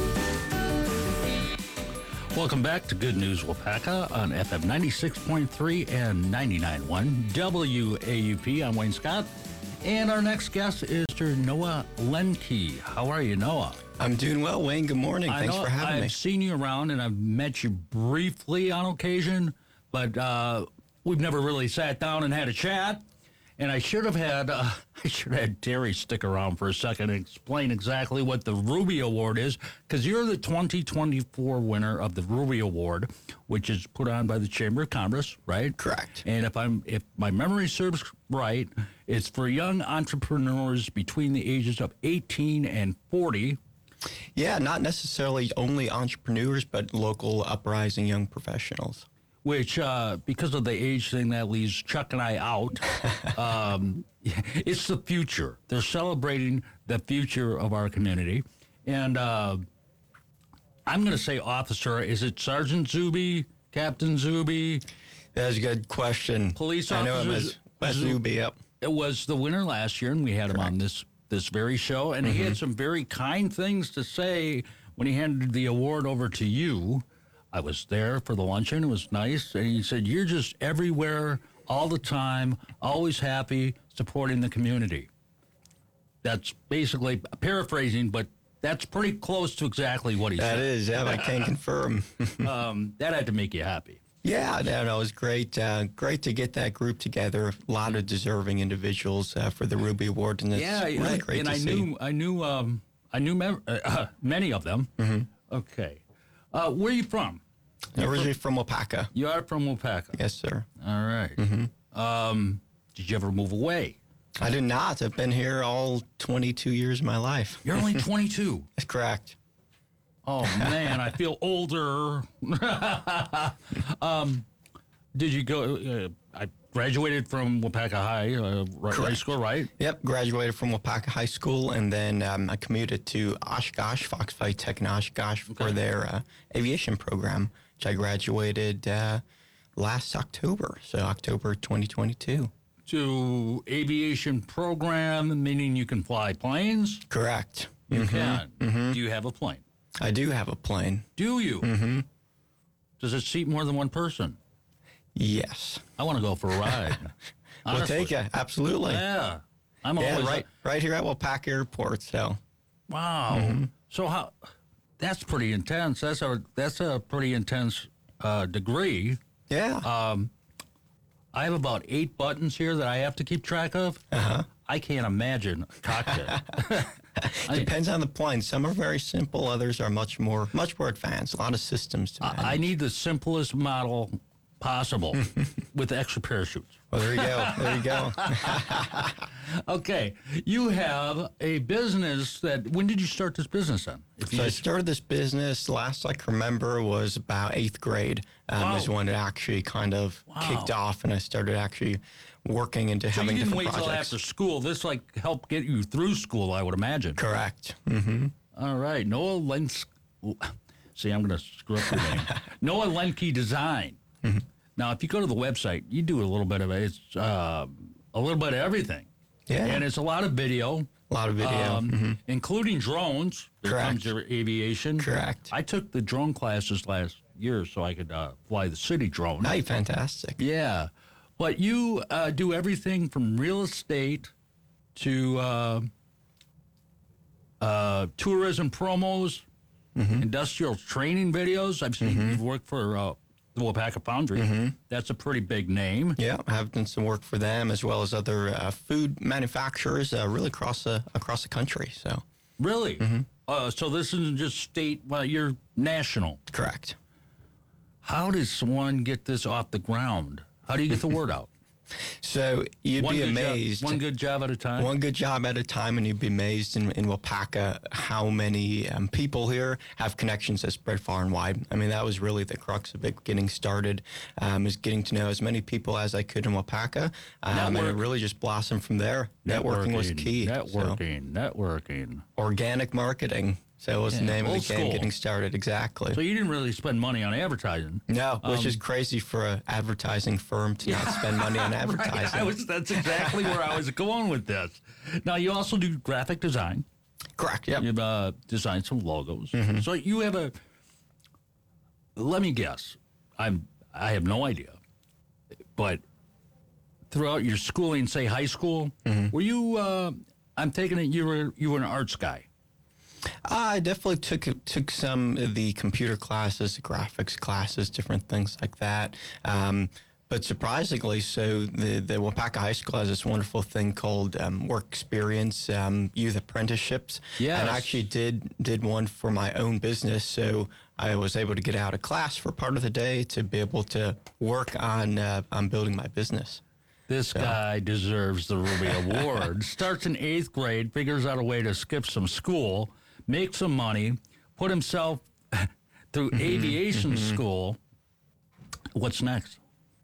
Welcome back to Good News Wapaka on FM 96.3 and 99.1 WAUP. I'm Wayne Scott. And our next guest is Mr. Noah Lenke. How are you, Noah? I'm doing well, Wayne. Good morning. I Thanks know for having I've me. seen you around and I've met you briefly on occasion, but uh, we've never really sat down and had a chat. And I should have had uh, I should have had Terry stick around for a second and explain exactly what the Ruby Award is, because you're the 2024 winner of the Ruby Award, which is put on by the Chamber of Commerce, right? Correct. And if I'm if my memory serves right, it's for young entrepreneurs between the ages of 18 and 40, Yeah, not necessarily only entrepreneurs, but local uprising young professionals. which uh, because of the age thing that leaves Chuck and I out. um, it's the future. They're celebrating the future of our community, and uh, I'm going to say officer. Is it Sergeant Zuby, Captain Zuby? That's a good question. Police I know him officers- as as Zuby. Yep. It was the winner last year, and we had him on this this very show, and he had some very kind things to say when he handed the award over to you. I was there for the luncheon; it was nice, and he said, "You're just everywhere, all the time, always happy, supporting the community." That's basically paraphrasing, but that's pretty close to exactly what he That said. is. Yeah, I can confirm. Um, that had to make you happy. Yeah, no, no, it was great. Uh, great to get that group together. A lot of deserving individuals uh, for the Ruby Award, and it's Yeah, really and, great and to I see. knew I knew um, I knew mem- uh, uh, many of them. Mm-hmm. Okay, uh, where are you from? Originally from Wapaka. You are from Wapaka. Yes, sir. All right. Mm-hmm. Um, did you ever move away? I did not. I've been here all 22 years of my life. You're only 22. That's correct. Oh man, I feel older. um, did you go? Uh, I graduated from Wapaka High uh, right, high Correct. school, right? Yep, graduated from Wapaka High School, and then um, I commuted to Oshkosh, Fox Valley Tech in Oshkosh for their uh, aviation program, which I graduated uh, last October, so October 2022. To aviation program, meaning you can fly planes. Correct. You can. Do you have a plane? Mm-hmm. I do have a plane. Do you? Mm-hmm. Does it seat more than one person? Yes. I want to go for a ride. We'll Honestly. take it. Absolutely. Yeah, Yeah, I'm always right, right here at Wapaka Airport. So, Wow. So how? That's pretty intense. That's a that's a pretty intense uh, degree. yeah. I have about eight buttons here that I have to keep track of. Uh-huh. I can't imagine a cockpit. Depends on the plane. Some are very simple. Others are much more, much more advanced. A lot of systems to manage. I need the simplest model possible with extra parachutes. well, Oh, there you go. There you go. Okay, you have a business that. When did you start this business then? If you So I just- started this business last I can remember was about eighth grade um, is Wow. when it actually kind of kicked off, and I started actually working so into you having didn't different wait till projects. after school. This like helped get you through school, I would imagine. Correct. Mm, All right, Noah Lensk. See, I'm going to screw up your name. Noah Lenke Design. Mm-hmm. Now, if you go to the website, you do a little bit of it. It's uh, a little bit of everything, Yeah, and it's a lot of video, a lot of video. um, including drones. There Correct. comes your aviation. Correct. I took the drone classes last year so I could uh, fly the city drone. Hey, fantastic. Yeah, but you uh, do everything from real estate to uh, uh, tourism promos, Mm-hmm. industrial training videos. I've seen you've worked for uh, the Wapaka Foundry. Mm-hmm. That's a pretty big name. Yeah, I've done some work for them as well as other uh, food manufacturers, uh, really across the across the country. So, Really? Mm-hmm. Uh, so this isn't just state. Well, you're national. correct. How does one get this off the ground? How do you get the word out? So you'd be good job- amazed. one good job at a time. One good job at a time, and you'd be amazed in, in Wapaka how many um, people here have connections that spread far and wide. I mean, that was really the crux of it getting started, um, is getting to know as many people as I could in Wapaka. Um, and it Network. really just blossomed from there. Networking, was key. so Networking. Networking. organic marketing. So it was the Yeah, name of the old game school. getting started. Exactly. So Um, you didn't really spend money on advertising. no, which is crazy for an advertising firm to not spend money on advertising. I was that's exactly where I was going with this. Now you also do graphic design. Correct. Yep. You've uh, designed some logos. So you have a. Let me guess. I'm. I have no idea, but throughout your schooling, say high school, were you? Uh, I'm taking it you were you were an arts guy. I definitely took took some of the computer classes, graphics classes, different things like that. Um, but surprisingly, so the, the Wapaka High School has this wonderful thing called um, work experience um, youth apprenticeships. and I Yes. actually did did one for my own business, so I was able to get out of class for part of the day to be able to work on uh, on building my business. This guy deserves the Ruby Award. Starts in eighth grade, figures out a way to skip some school, make some money, put himself through aviation school. What's next?